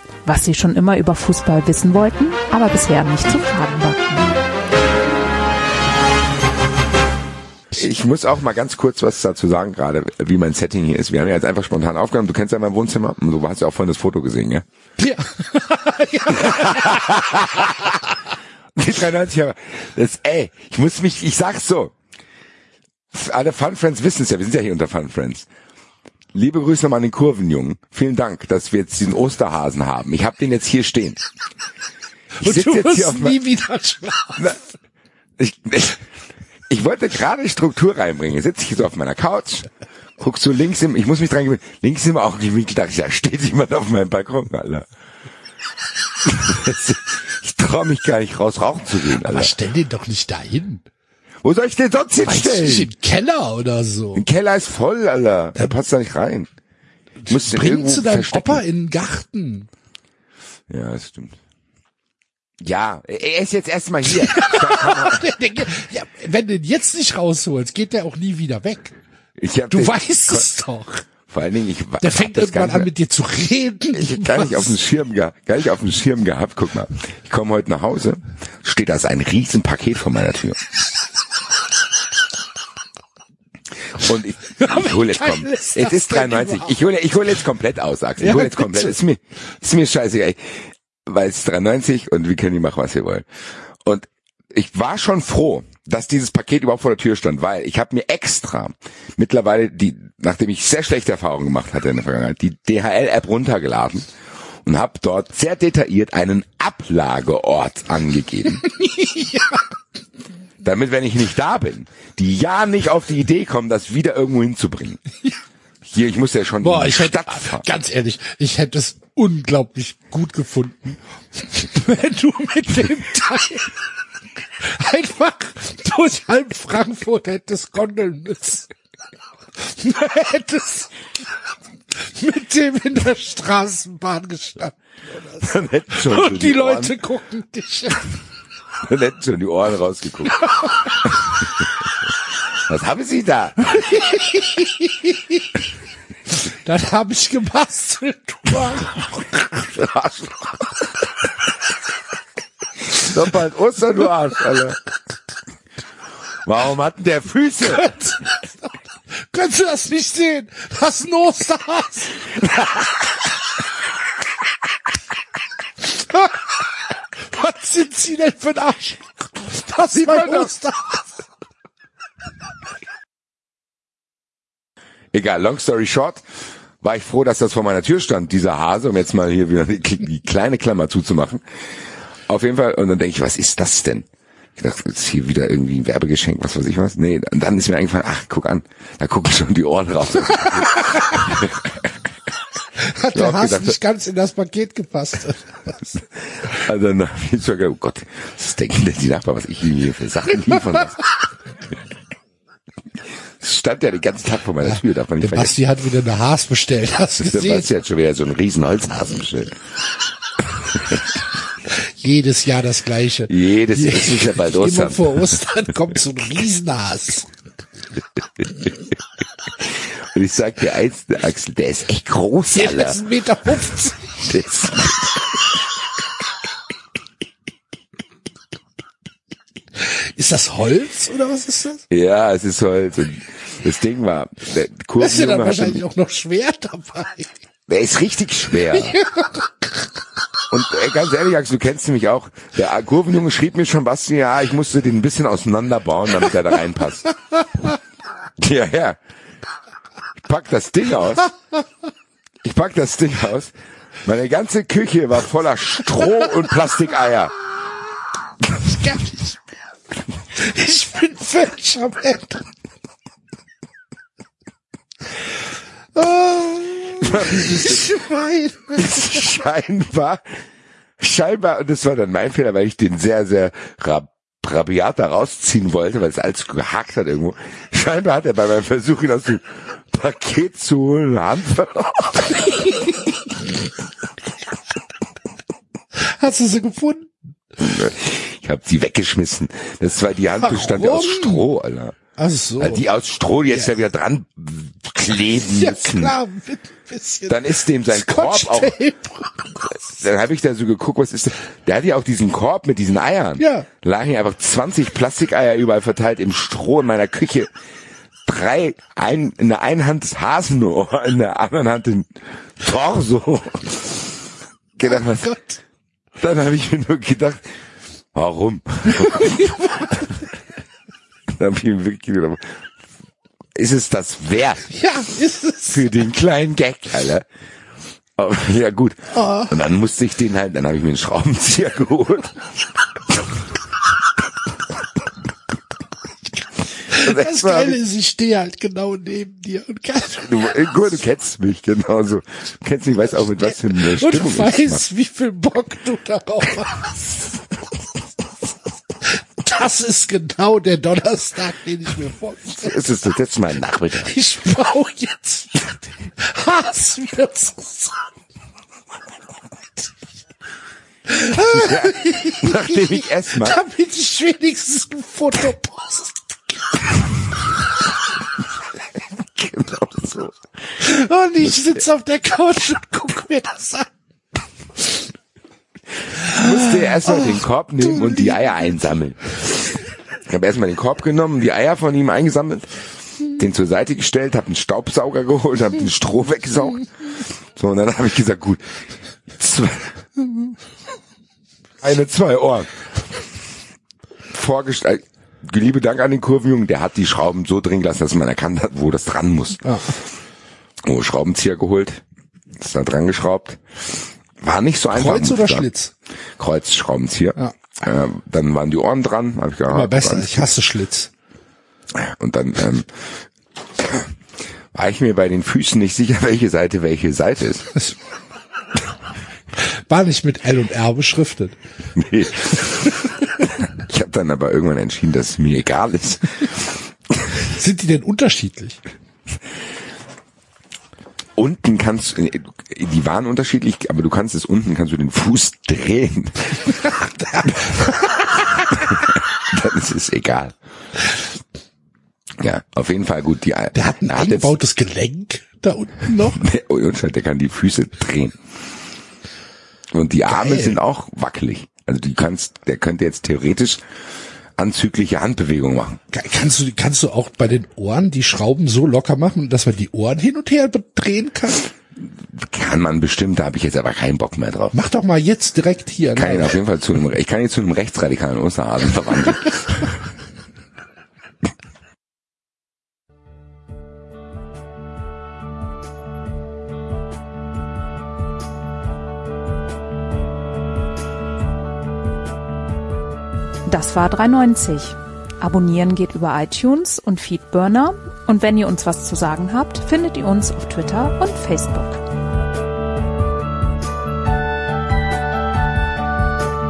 Was Sie schon immer über Fußball wissen wollten, aber bisher nicht zu fragen war. Ich muss auch mal ganz kurz was dazu sagen, gerade wie mein Setting hier ist. Wir haben ja jetzt einfach spontan aufgenommen. Du kennst ja mein Wohnzimmer. Und du hast ja auch vorhin das Foto gesehen, ja? Ja. Die 93 aber das, ey, ich muss mich, ich sag's so. Alle Fun Friends wissen es ja, wir sind ja hier unter Fun Friends. Liebe Grüße nochmal an den Kurvenjungen. Vielen Dank, dass wir jetzt diesen Osterhasen haben. Ich habe den jetzt hier stehen. Ich Und du jetzt hier auf nie wieder schlafen. Ich, ich, ich wollte gerade Struktur reinbringen. Sitze ich so auf meiner Couch, guck so links im, ich muss mich dran gewöhnen, links immer auch im Winkel, dachte ich, ja, steht jemand auf meinem Balkon, Alter. ich traue mich gar nicht raus, rauchen zu gehen, Aber Alter. stell den doch nicht dahin. Wo soll ich den sonst Weiß ich hinstellen? im Keller oder so. Ein Keller ist voll, Alter. Der passt da nicht rein. Ich muss den irgendwo zu deinem verstecken. Opa in den Garten. Ja, das stimmt. Ja, er ist jetzt erstmal hier. ja, wenn du den jetzt nicht rausholst, geht der auch nie wieder weg. Ich hab Du weißt es doch. Vor allen Dingen, ich Der fängt irgendwann an mit dir zu reden. Ich hab gar nicht auf dem Schirm gehabt, gar nicht auf dem Schirm gehabt. Guck mal, ich komme heute nach Hause, steht da ein riesen Paket vor meiner Tür. Und ich, ich hole jetzt komm. ist Es ist denn 93. überhaupt? Ich hole, ich hole jetzt komplett aus, Axel. Ich Ja, hole jetzt komplett. Ist mir, ist mir scheißegal. Weil es ist 93 und wir können die machen, was wir wollen. Und ich war schon froh, dass dieses Paket überhaupt vor der Tür stand, weil ich habe mir extra mittlerweile die, nachdem ich sehr schlechte Erfahrungen gemacht hatte in der Vergangenheit, die DHL-App runtergeladen und habe dort sehr detailliert einen Ablageort angegeben. Damit, wenn ich nicht da bin, die ja nicht auf die Idee kommen, das wieder irgendwo hinzubringen. Hier, ich muss ja schon Boah, in die ich hätte, fahren. ganz ehrlich, ich hätte es unglaublich gut gefunden, wenn du mit dem Teil einfach durch halb Frankfurt hättest gondeln müssen. Du hättest mit dem in der Straßenbahn gestanden. So Und die Leute gucken dich an. Dann hätten schon die Ohren rausgeguckt. Was haben Sie da? Dann habe ich gebastelt. Arschloch. Doch bald Ostern, du Arsch, Alter. Warum hat denn der Füße? Kannst du das nicht sehen? Das ist ein Osterhas. Sie denn für ein Arsch? Das ist mein Osterhas. Egal, long story short, war ich froh, dass das vor meiner Tür stand, dieser Hase, um jetzt mal hier wieder die, die kleine Klammer zuzumachen. Auf jeden Fall, und dann denke ich, was ist das denn? Ich dachte, das ist hier wieder irgendwie ein Werbegeschenk, was weiß ich was. Nee, und dann ist mir eingefallen, ach, guck an, da gucken schon die Ohren raus. Hat der Hass gedacht, nicht ganz in das Paket gepasst. Also dann hab ich gedacht, oh Gott, was denken denn die Nachbarn, was ich ihnen hier für Sachen liefern lasse? Es stand ja den ganzen Tag vor meiner Tür, darf man nicht Der vergessen. Basti hat wieder eine Haas bestellt. Hast du gesehen? Basti hat schon wieder so einen riesen Holzhasen bestellt. Jedes Jahr das Gleiche. Jedes Jahr, es ist ja bald Immer Ostern. vor Ostern kommt so ein Riesenhaas. Und ich sag dir eins, der Axel, der ist echt groß, Der Alter. ist 1,50 Meter. 50. Der ist, Ist das Holz oder was ist das? ja, es ist Holz. Und das Ding war, der Das ist ja dann Kurvenjunge wahrscheinlich auch noch schwer dabei. der ist richtig schwer. Und ey, ganz ehrlich, Axel, du kennst mich auch. Der Kurvenjunge schrieb mir schon, Basti, ja, ich musste den ein bisschen auseinanderbauen, damit er da reinpasst. Ja, ja. Ich pack das Ding aus. Ich pack das Ding aus. Meine ganze Küche war voller Stroh und Plastikeier. Ich kann nicht mehr. Ich bin völlig am Ende. Oh, ich scheinbar, scheinbar, und das war dann mein Fehler, weil ich den sehr, sehr rab rabiat da rausziehen wollte, weil es alles gehakt hat irgendwo. Scheinbar hat er bei meinem Versuch, ihn aus dem Paket zu holen, verloren. Hast du sie gefunden? Ich habe sie weggeschmissen. Das war die Hand bestand ja aus? Stroh, Alter. Ach so. Also die aus Stroh, die jetzt ja. wieder dran kleben Ja müssen. klar, mit ein bisschen. Dann ist dem sein Korb auch, dann habe ich da so geguckt, was ist das? Der hat ja auch diesen Korb mit diesen Eiern. Ja. Lagen hier einfach 20 Plastikeier überall verteilt im Stroh in meiner Küche. Drei, ein, in der einen Hand das Hasenohr, in der anderen Hand den Torso. Gedacht, was, Gott. dann habe ich mir nur gedacht, warum? dann habe ich mir wirklich gedacht, ist es das wert? Ja, ist es. für den kleinen Gag, Alter. Aber, ja gut. Ah. Und dann musste ich den halt, dann habe ich mir einen Schraubenzieher geholt. Das Geile ich- ist, ich stehe halt genau neben dir und kann, Du, äh, gut, du kennst mich genauso. Du kennst mich, weißt auch mit was für einer und Stimmung du ich weißt, wie viel Bock du darauf hast. Das ist genau der Donnerstag, den ich mir vorstelle. Es ist das letzte Mal Nachmittag. Ich baue jetzt den Hass wieder zusammen. Nachdem ich erstmal, Damit ich wenigstens ein Foto poste. Genau so. Und ich sitze auf der Couch und guck mir das an. musste erstmal den Korb nehmen und die Eier einsammeln. Ich habe erstmal den Korb genommen, die Eier von ihm eingesammelt, den zur Seite gestellt, habe einen Staubsauger geholt, habe den Stroh weggesaugt. So, und dann habe ich gesagt, gut, zwei, eine, zwei Ohren. Vorgestellt. Liebe Dank an den Kurvenjungen, der hat die Schrauben so drin gelassen, dass man erkannt hat, wo das dran muss. Oh, Schraubenzieher geholt, ist da dran geschraubt. War nicht so einfach. Kreuz oder. Schlitz? Kreuzschraubenzieher. Ja. Ähm, dann waren die Ohren dran. Hab ich gedacht, Aber besser, ich hasse Schlitz. und dann ähm, war ich mir bei den Füßen nicht sicher, welche Seite welche Seite ist. War nicht mit L und R beschriftet. Nee. Dann aber irgendwann entschieden, dass es mir egal ist. Sind die denn unterschiedlich? Unten kannst du, die waren unterschiedlich, aber du kannst es unten, kannst du den Fuß drehen. dann ist es egal. Ja, auf jeden Fall gut. Die, Der hat ein er eingebautes Gelenk da unten noch. Der Ultraschall, der kann die Füße drehen. Und die Arme Geil. sind auch wackelig. Also du kannst, der könnte jetzt theoretisch anzügliche Handbewegungen machen. Kannst du, kannst du auch bei den Ohren die Schrauben so locker machen, dass man die Ohren hin und her drehen kann? Kann man bestimmt, da habe ich jetzt aber keinen Bock mehr drauf. Mach doch mal jetzt direkt hier. Kann ihn Ne? auf jeden Fall zu einem, ich kann ihn zu einem rechtsradikalen Osterhasen verwandeln. Das war 390. Abonnieren geht über iTunes und Feedburner. Und wenn ihr uns was zu sagen habt, findet ihr uns auf Twitter und Facebook.